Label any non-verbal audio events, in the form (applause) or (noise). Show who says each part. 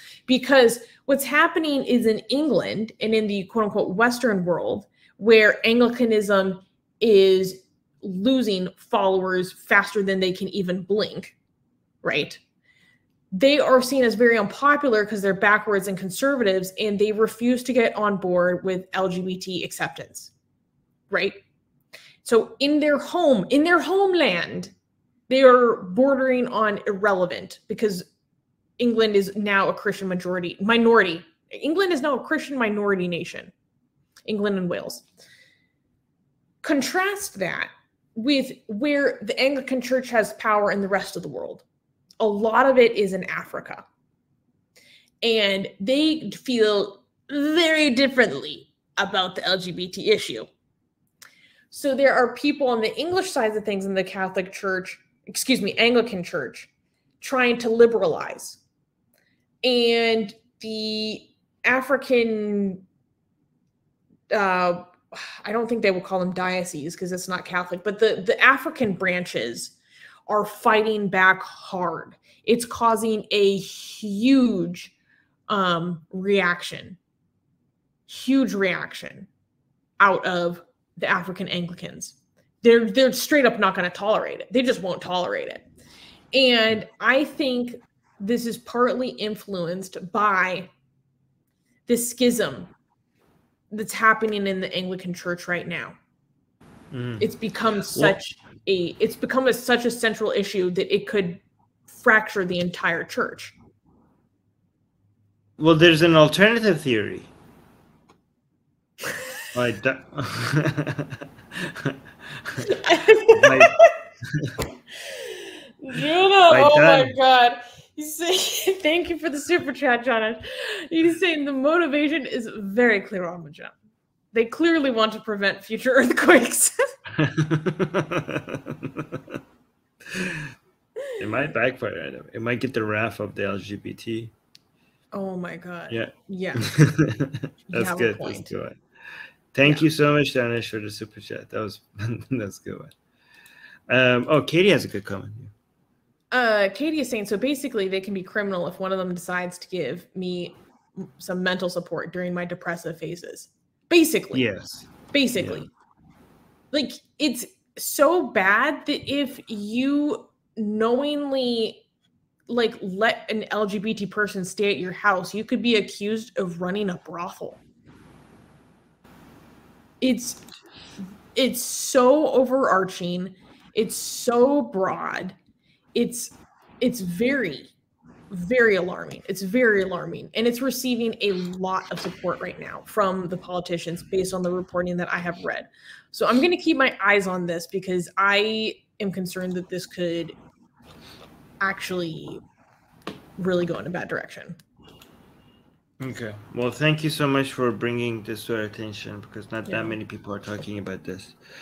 Speaker 1: because what's happening is in England and in the quote unquote Western world, where Anglicanism is losing followers faster than they can even blink, right? They are seen as very unpopular because they're backwards and conservatives and they refuse to get on board with LGBT acceptance, right? So in their home, in their homeland, they are bordering on irrelevant because England is now a Christian majority minority. England is now a Christian minority nation. England and Wales. Contrast that with where the Anglican Church has power in the rest of the world. A lot of it is in Africa. And they feel very differently about the LGBT issue. So there are people on the English side of things in the Catholic Church excuse me, Anglican Church trying to liberalize. And the African, uh, I don't think they will call them dioceses because it's not Catholic, but the, the African branches are fighting back hard. It's causing a huge um, reaction, huge reaction out of the African Anglicans they're they're straight up not going to tolerate it. They just won't tolerate it. And I think this is partly influenced by the schism that's happening in the Anglican Church right now. Mm. It's become such well, a it's become a, such a central issue that it could fracture the entire church.
Speaker 2: Well, there's an alternative theory. (laughs) like that. (laughs)
Speaker 1: Judah, oh my god. Saying, (laughs) thank you for the super chat, John. He's saying the motivation is very clear on the jump. They clearly want to prevent future (laughs) earthquakes. (laughs)
Speaker 2: it might backfire. It might get the wrath of the LGBT.
Speaker 1: Oh my god.
Speaker 2: Yeah.
Speaker 1: Yeah.
Speaker 2: That's good. That's good. Thank yeah. you so much, Danish, for the super chat. That was that's good one. Um, oh, Katie has a good comment.
Speaker 1: Uh, Katie is saying so. Basically, they can be criminal if one of them decides to give me some mental support during my depressive phases. Basically,
Speaker 2: yes.
Speaker 1: Basically, yeah. like it's so bad that if you knowingly like let an LGBT person stay at your house, you could be accused of running a brothel. It's it's so overarching, it's so broad. It's it's very very alarming. It's very alarming. And it's receiving a lot of support right now from the politicians based on the reporting that I have read. So I'm going to keep my eyes on this because I am concerned that this could actually really go in a bad direction.
Speaker 2: Okay. Well, thank you so much for bringing this to our attention because not yeah. that many people are talking about this.